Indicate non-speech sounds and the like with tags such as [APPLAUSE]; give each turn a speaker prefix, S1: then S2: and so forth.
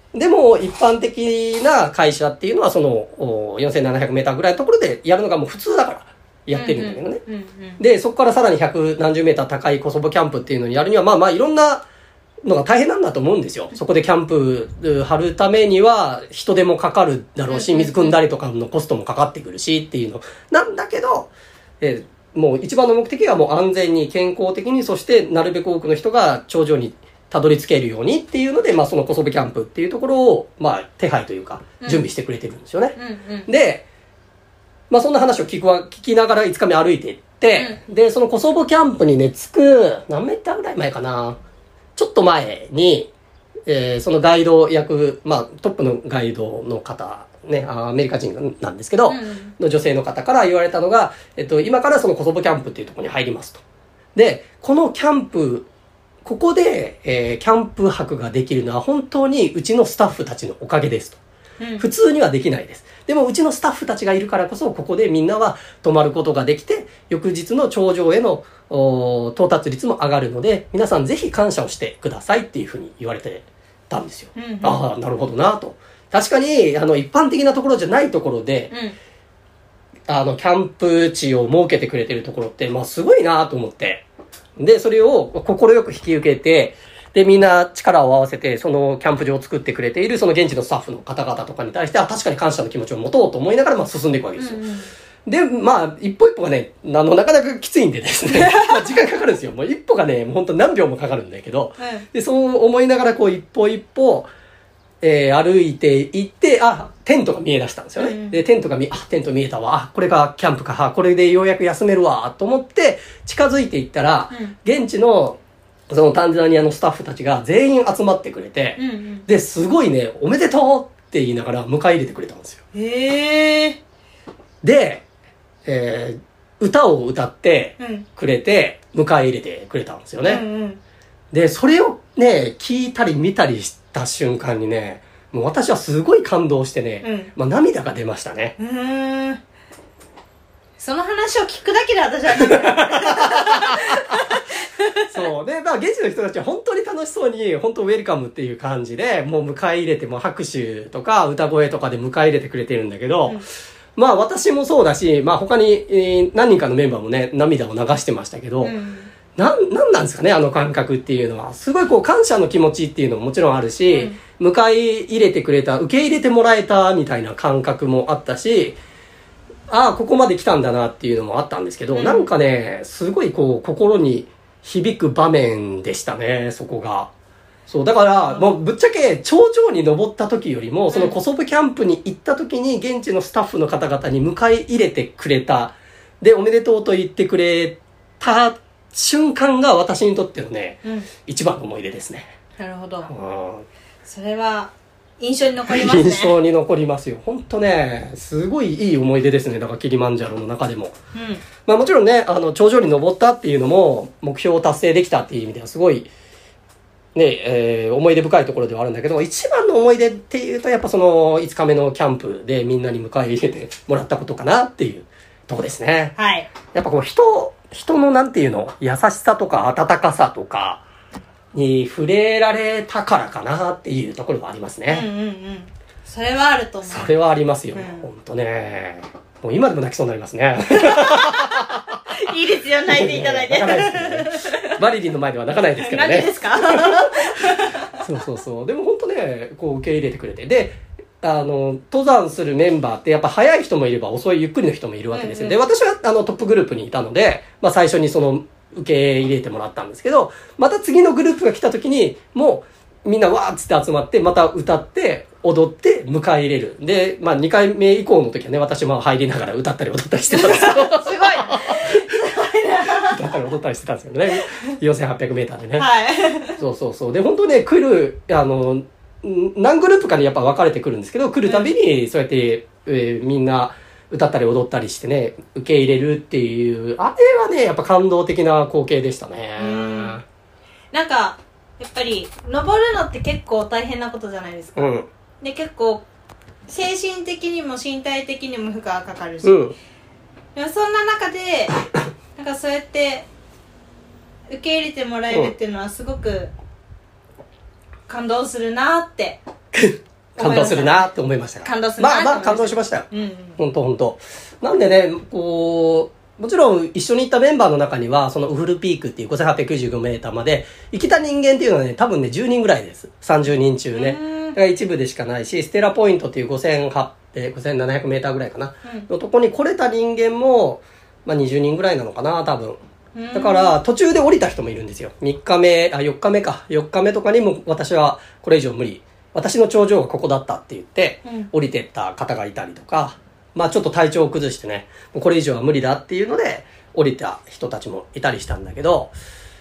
S1: でも、一般的な会社っていうのは、その、お4700メーターぐらいのところでやるのがもう普通だから、やってるんだけどね。
S2: うんうん
S1: で、そこからさらに百何十メーター高いコソボキャンプっていうのにやるには、まあまあいろんなのが大変なんだと思うんですよ。そこでキャンプう張るためには人手もかかるだろうし、
S2: うん
S1: 水汲んだりとかのコストもかかってくるしっていうの。なんだけど、えーもう一番の目的はもう安全に健康的に、そしてなるべく多くの人が頂上にたどり着けるようにっていうので、まあそのコソボキャンプっていうところを、まあ手配というか
S2: うん
S1: 準備してくれてるんですよね。
S2: うんうん
S1: で、まあ、そんな話を聞くわ聞きながら5日目歩いていって、で、そのコソボキャンプにね、着く、何メーターぐらい前かな。ちょっと前に、えーそのガイド役、まあ、トップのガイドの方、ね、あアメリカ人なんですけど、
S2: うん
S1: の女性の方から言われたのが、えっと、今からそのコソボキャンプっていうところに入りますと。で、このキャンプ、ここで、えーキャンプ泊ができるのは本当にうちのスタッフたちのおかげですと。
S2: うん
S1: 普通にはできないです。でもうちのスタッフたちがいるからこそ、ここでみんなは泊まることができて、翌日の頂上へのおー到達率も上がるので、皆さんぜひ感謝をしてくださいっていうふうに言われてたんですよ。
S2: うんうん
S1: ああ、なるほどなと。確かに、あの、一般的なところじゃないところで、
S2: うん
S1: あの、キャンプ地を設けてくれてるところって、まあ、すごいなと思って。で、それを快く引き受けて、で、みんな力を合わせて、そのキャンプ場を作ってくれている、その現地のスタッフの方々とかに対して、あ、確かに感謝の気持ちを持とうと思いながら、まあ、進んでいくわけですよ。で、まあ、一歩一歩がね、あの、なかなかきついんでですね、まあ時間かかるんですよ。もう一歩がね、もうほんと何秒もかかるんだけど、
S2: はい
S1: で、そう思いながら、こう、一歩一歩、えー歩いていって、あ、テントが見え出したんですよね。
S2: うん
S1: で、テントが見、あ、テント見えたわ。あ、これがキャンプか。あこれでようやく休めるわ。と思って、近づいていったら、
S2: うん
S1: 現地の、そのタンザニアのスタッフたちが全員集まってくれて、
S2: うんうん
S1: で、すごいね、おめでとうって言いながら迎え入れてくれたんですよ。
S2: へえ
S1: で、えー歌を歌って
S2: うん
S1: くれて、迎え入れてくれたんですよね。
S2: うんうん
S1: で、それをね、聞いたり見たりした瞬間にね、もう私はすごい感動してね、
S2: うん
S1: まあ涙が出まし
S2: [LAUGHS]
S1: たね。
S2: うーんその話を聞くだけで私はね
S1: そう。で、まあ現地の人たちは本当に楽しそうに、本当ウェルカムっていう感じで、もう迎え入れて、もう拍手とか歌声とかで迎え入れてくれてるんだけど、
S2: うん
S1: まあ私もそうだし、まあ他に、えー何人かのメンバーもね、涙を流してましたけど、
S2: うん
S1: なん、なんなんですかね、あの感覚っていうのは。すごいこう、感謝の気持ちっていうのももちろんあるし、迎え入れてくれた、受け入れてもらえたみたいな感覚もあったし、ああ、ここまで来たんだなっていうのもあったんですけど、
S2: うん
S1: なんかね、すごいこう、心に響く場面でしたね、そこが。そう、だから、もうぶっちゃけ、頂上に登った時よりも、そのコソブキャンプに行った時に、現地のスタッフの方々に迎え入れてくれた、で、おめでとうと言ってくれた瞬間が私にとってのね、
S2: うん
S1: 一番の思い出ですね。
S2: なるほど
S1: うん
S2: それは印象に残りますね
S1: 印象に残りますよ。ほんとね、すごいいい思い出ですね。だからキリマンジャロの中でも。
S2: うん
S1: まあもちろんね、あの、頂上に登ったっていうのも、目標を達成できたっていう意味ではすごい、ね、えー思い出深いところではあるんだけど、一番の思い出っていうと、やっぱその、5日目のキャンプでみんなに迎え入れてもらったことかなっていうとこですね。
S2: はい
S1: やっぱこう人、人のなんていうの、優しさとか温かさとかに触れられたからかなっていうところはあります
S2: うん
S1: ね。
S2: うんうんそれはあると思う
S1: それはありますよね。
S2: うん
S1: ほんとね。もう今でも泣きそうになりますね。
S2: いいですよ泣いていただいて
S1: 泣かないですけどね。マリリンの前では泣かないですけど
S2: 何で
S1: ね。
S2: すか
S1: そうそうそう。でも本当ね、こう受け入れてくれて。で、あの、登山するメンバーってやっぱ早い人もいれば遅いゆっくりの人もいるわけですよ。
S2: うんうん
S1: で、私はあのトップグループにいたので、まあ最初にその受け入れてもらったんですけど、また次のグループが来た時に、もうみんなわーっつって集まって、また歌って、踊って迎え入れる。で、まあ2回目以降の時はね、私も入りながら歌ったり踊ったりしてたんで
S2: [LAUGHS]
S1: すけど、
S2: すごいは
S1: 歌ったり踊ったりしてたんですけどね。4800メーターでね。
S2: い
S1: そうそうそう。で、本当ね、来る、あの、ん何グループかにやっぱ分かれてくるんですけど、来るたびに、そうやって、えーみんな歌ったり踊ったりしてね、受け入れるっていう、あれはね、やっぱ感動的な光景でしたね。
S2: うんなんかやっぱり登るのって結構大変なことじゃないですか
S1: うん。
S2: で結構精神的にも身体的にも負荷がかかるし、
S1: うん。
S2: でもそんな中でなんかそうやって受け入れてもらえるっていうのはすごく感動するなって
S1: [LAUGHS] 感動するなって思いましたが
S2: 感動するなって
S1: まあま
S2: 思い
S1: あ
S2: ました
S1: 感動しましたよ。
S2: うん
S1: 本当本当なんでね、こう、もちろん一緒に行ったメンバーの中には、そのウフルピークっていう5895メーターまで、行きた人間っていうのはね、多分ね、10人ぐらいです。30人中ね
S2: うん。
S1: だから一部でしかないし、ステラポイントっていう5800、5700メーターぐらいかな。
S2: う
S1: のとこに来れた人間も、まあ20人ぐらいなのかな、多分。
S2: うん
S1: だから、途中で降りた人もいるんですよ。3日目、あ、4日目か。4日目とかにも、私はこれ以上無理。私の頂上はここだったって言って
S2: うん、
S1: 降りてった方がいたりとか、まあちょっと体調を崩してね、もうこれ以上は無理だっていうので、降りた人たちもいたりしたんだけど、